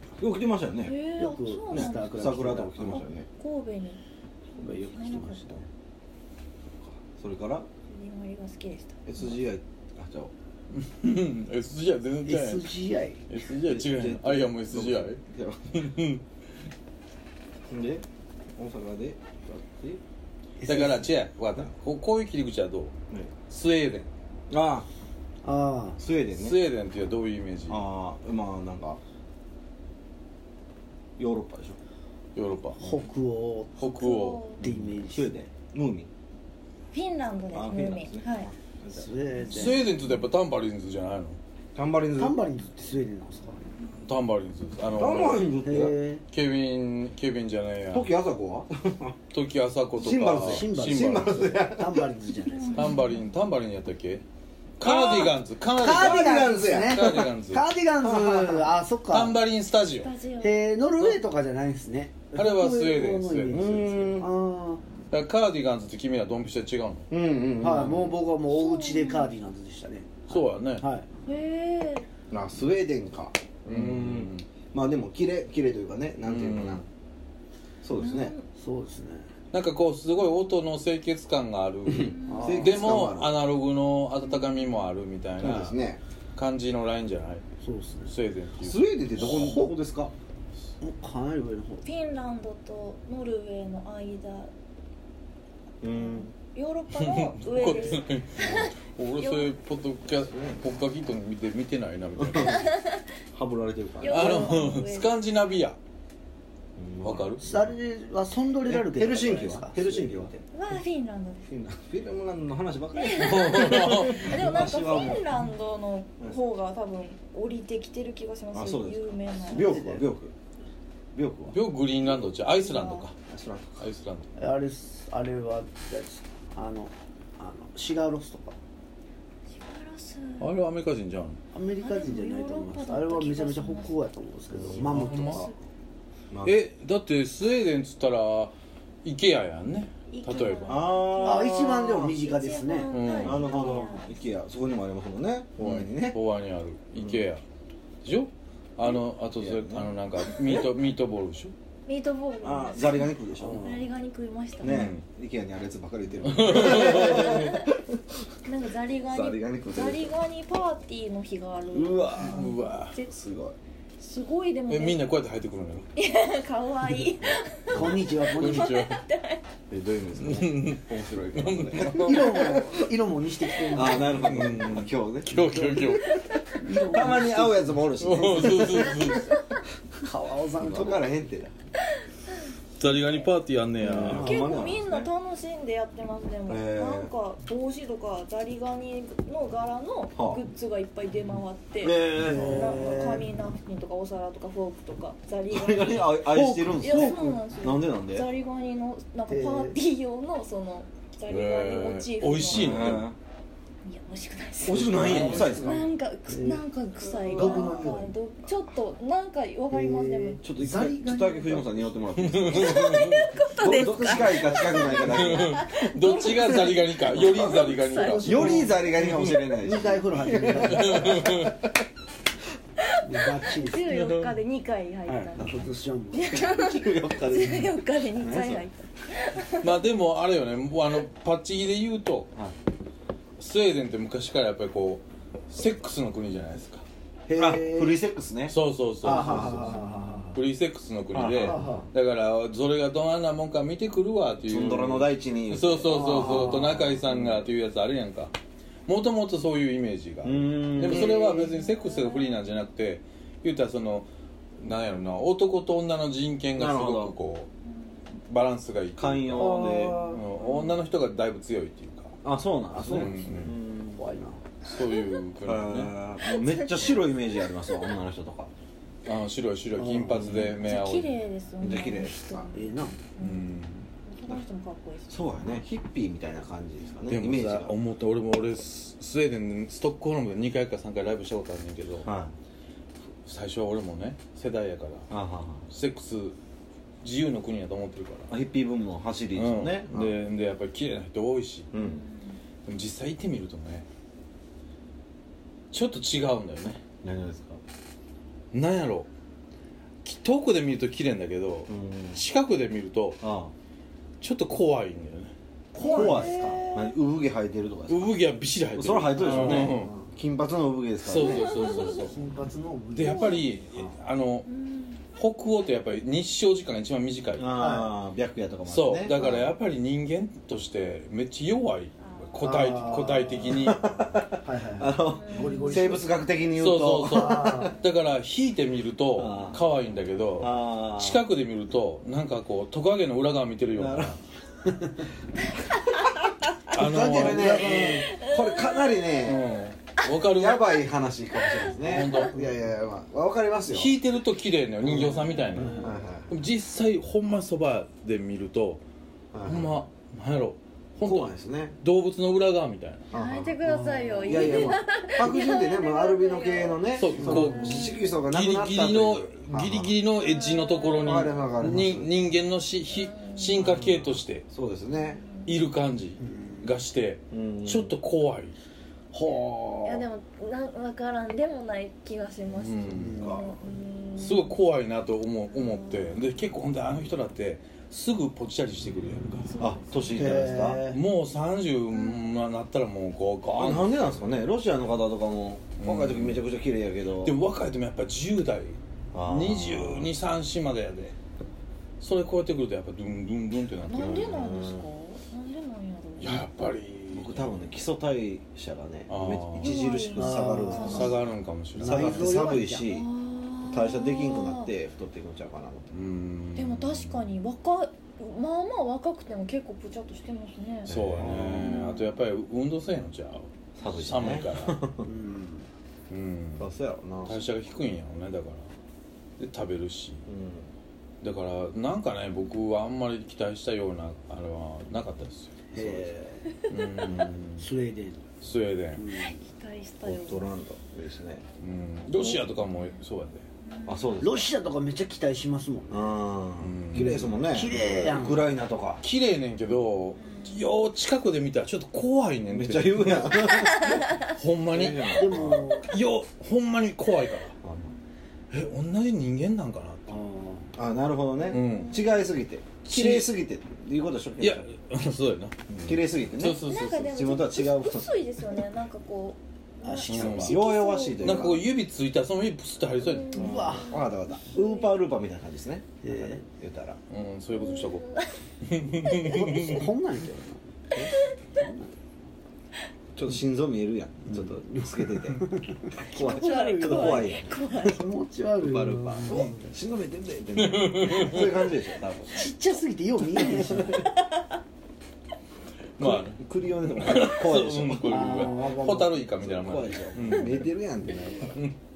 よく来てましたよえね、ー、よあくそうねなんですかー桜とか来てましたよね神戸によく来てましたそれからジュディマリが好きでした SGI あじゃあうん SGI 全然違う SGI SGI 違うやんアイアム SGI じゃあで大阪でやって、ね、だから違うわかったここういう切り口はどうスウェーデンああああスウェーデンねスウェーデンっていうのはどういうイメージヨああまあなんかヨーロッパでしょーロッパ北欧北欧ってイメージスウェーデンムーミンフィンランドですあムフィンーランミドン、ですねはいスウェスウェーーデンデって言うとやっぱタンバリンズじゃないのタンバリンンズタンバリンズってスウェーデンなんですかタンバリンズですあのタンバリンズってへえケビンケビンじゃないや時あさこは時朝子とかシンバルズシンバルシンバルズズタンバリンズじゃないですかタンバリンタンバリンやったっけカーディガンズカーディカーガンデズィガンズやねカーディガンズカーディガン ズあそっかタンバリンスタジスタオジオえー、ノルウェーとかじゃないんですねあれはスウェーデンスウェーデンあスウェーデンあーだからカーディガンズって君らドンピシャ違うのうんうんはい、もう僕はもうお家でカーディガンズでしたねそうやねはいえあスウェーデンかうんまあでも綺麗綺麗というかねなんていうのかな、うんそうですねそうですねなんかこうすごい音の清潔感があるあ清で潔感もはあアるナログの温かみもあるみたいそうでなすね感じのラインじゃないそうですねスウェーデンっていうスウェーデンってどこのどこですかもうかなり上の方ー、フィンランドとノルウェーの間うんヨーロッパの上怒っですてない俺それポッドキャストポッカキット見て見てないなみたいなはぶられてるからねあのスカンジナビアうんわかるあれはソンドレラルケヘルシンキですはかヘルシンキははフィンランドでフィンランドフィンランドの話ばっかりやすでもなんか昔フはもうィンランドの方が多分降りてきてる気がしまあすそうですか有名なビョークはビョークビョークはよくグリーンランドじゃアイスランドかあ知らんアイスランあれっすあれは誰ですかあのあのシガーロスとかシバロスドあれはアメリカ人じゃんアメリカ人じゃないと思いますああれれもヨはーロッパだっためちゃめちゃ北欧やと思うんですけどマムとほんかままあえだってスウェーデンっつったらイケアやんね例 IKEA えばああ一番でも身い近ですね一番はいなるほど IKEA そこにもありますもんねホワイにねフォアにあるイケアでしょあのあとそれ IKEA ねあのなんかミートミートボールでしょミートボールあーザリガニ食うでしょザリガニ食いましたねえ IKEA にあるやつばっかり言ってるなんかザリガニザリガニ食うてるザリガニパーティーの日があるうわうわぜすごいすごいでもえみんななこうやって入ってくるのよかわい いこんにちはここんんににちちははえどういう意味ですかね面白いからね色も色もにしてきてるあーなるほどうん今日ね今日今日今日たまに会うやつもおるしねそうそうそう川尾さんと分かからへんってだザリガニパーティーやんねうんや結構みんな楽しんでやってますでも、へーなんか帽子とかザリガニの柄はのあグッズがいっぱい出回って、えなんか紙ナフキンとかお皿とかフォークとかザリザリガガニニ愛愛してるんいですやねそうなんですよなんでなんでザリガニのなんかパへーーティー用のそのザリガニモチーフの、へー美味しいのうんいや美味しくないです美味しくないうん臭いですかなんかくなんか臭い、えーなんか毒の匂いどちょっとなんかわかりますでも、えちょっと一回ちょっとだけ藤本さんに寄ってもらっていいですかとどですどかっちがいいか近くないかだけどっちがザリガニかよりザリガニか そうよりザリガニかもしれないし2回風呂入ってるバッチリです14日で2回入った、今年はもう14日です14日で2回入っまあでもあれよねあのパッチギで言うとはスウェーデンって昔からやっぱりこうセックスの国じゃないですかたへあえフリーセックスねそうそうそうそうあははそうはフリーセックスの国あでははだからそれがどんなもんか見てくるわっていうツンドラの大地にそうそうそうあそうートナカイさんがっていうやつあるやんかもともとそういうイメージがうーんでもそれは別にセックスがフリーなんじゃなくて言うたらそのなんやろな男と女の人権がすなるほごどくこうバランスがいいというか寛容でうあん女の人がだいぶ強いっていうかあそうなんですねあそうなんですねうん怖いなそういう国ね あーもうめっちゃ白いイメージありますわ女の人とかあの白い白い金髪で目じゃあ青綺い麗ですよねめっちゃ綺麗ですあの人ええなううんん男の人もかっこいいしそうやねヒッピーみたいな感じですかねでイメーもジさが思った俺も俺ススウェーデンでストックホルムで2回か3回ライブしたことあるねんけどはい最初は俺もね世代やからあははセックス自由の国やと思ってるからあヒッピーブームの走りですよね、うんででやっぱり綺麗な人多いしうんでも実際行ってみるとねちょっと違うんだよね何がですかなんやろき遠くで見ると綺麗んだけどうん近くで見るとあちょっと怖いんだよね怖いですかへー何産毛生えてるとかですか産毛はびっしり生えてるそれ生えてるでしょうね、うん金髪の産毛ですからそうねそうそうそうそう金髪のでやっぱりあのうん北欧ってやっぱり日照時間が一番短いああ、白夜とかもあってそねうだからやっぱり人間としてめっちゃ弱い個体あー個体的にはいはいあはのいゴリゴリ生物学的に言うそうとそうそうあだから引いてみるとあー可愛いんだけどああ近くで見るとなんかこうトカゲの裏側見てるようななる あのだけどね、これかなりね、うんわかるやばい話かもしれないですね本当いやいやいやまあわかりますよ引いてると綺麗なよ人形さんみたいなはいはいでも実際ほんまそばで見るとはいほはいんまなんやろほん怖いでとすね動物の裏側みたいなあやめてくださいよいやいやまあ白人ってねもうアルビノ系のねそうこう色素がなギくリなったギリのギリギリリのエッジのところわかりますわかりますにに人間のしひ進化系としてそうですねいる感じがしてちょっと怖いいやではもな分からんでもない気がします、ううんんすごい怖いなと思う思ってで結構ほんであの人だってすぐぽっちゃりしてくるやんかああ年いーったらですかへーもう30なったらもうこうガあーンなんでなんですかねロシアの方とかもうん若い時めちゃくちゃ綺麗やけどでも若いともやっぱ10代あー223歳までやでそれ超えてくるとやっぱドゥンドゥンドゥンってなってなんくるでなんですかなんでなんやろやっぱり僕多分ね基礎代謝がねあーめ著しく下がるんです差があるんかもしれよな下いがって寒いしあー代謝できんくなって太っていくんちゃうかな思ってうんでも確かに若いまあまあ若くても結構ぷちゃっとしてますねそうやねあとやっぱり運動せえのちゃ寒ういしね寒いから うんうんあそうやろな代謝が低いんやろねだからで食べるしだからなんかね僕はあんまり期待したようなあれはなかったですよへえうんスウェーデンスウェーデン、期待したうんよゴットランドいいですねうん、ロシアとかもそうやであそうですロシアとかめっちゃ期待しますもんねうん綺麗ですもんね綺麗やんウクライナとか綺麗ねんけどよう近くで見たらちょっと怖いねんめっちゃ言うやんほんまによでもうほんまに怖いからえ同じ人間なんかなってあーあなるほどね、うん違いすぎて綺麗すぎてっていうことでしょいや そうやな綺麗すぎてねそうそうなそんうかそうでも地元は違う薄いですよねなんかこうあ色素がうん弱々しいというなんかこう指ついたらその指プスって入りそうやねんうわわかったわかったウーパールーパーみたいな感じですねへなんーかね言うたらうんそういうことにしとこ ほんなんやけどなちょっと心臓見えるやん、ちょっとつけてて 怖い気持ち悪いちょっと怖いやんウ気持ち悪いーパールーパーお心臓見えてるでってねそういう感じでしょ多分ちっちゃすぎてよう見えへんしうまあクリオネとか怖いでしょうんこれあーホタルイカみたいなもん怖いでしょ見えてるやんってなるから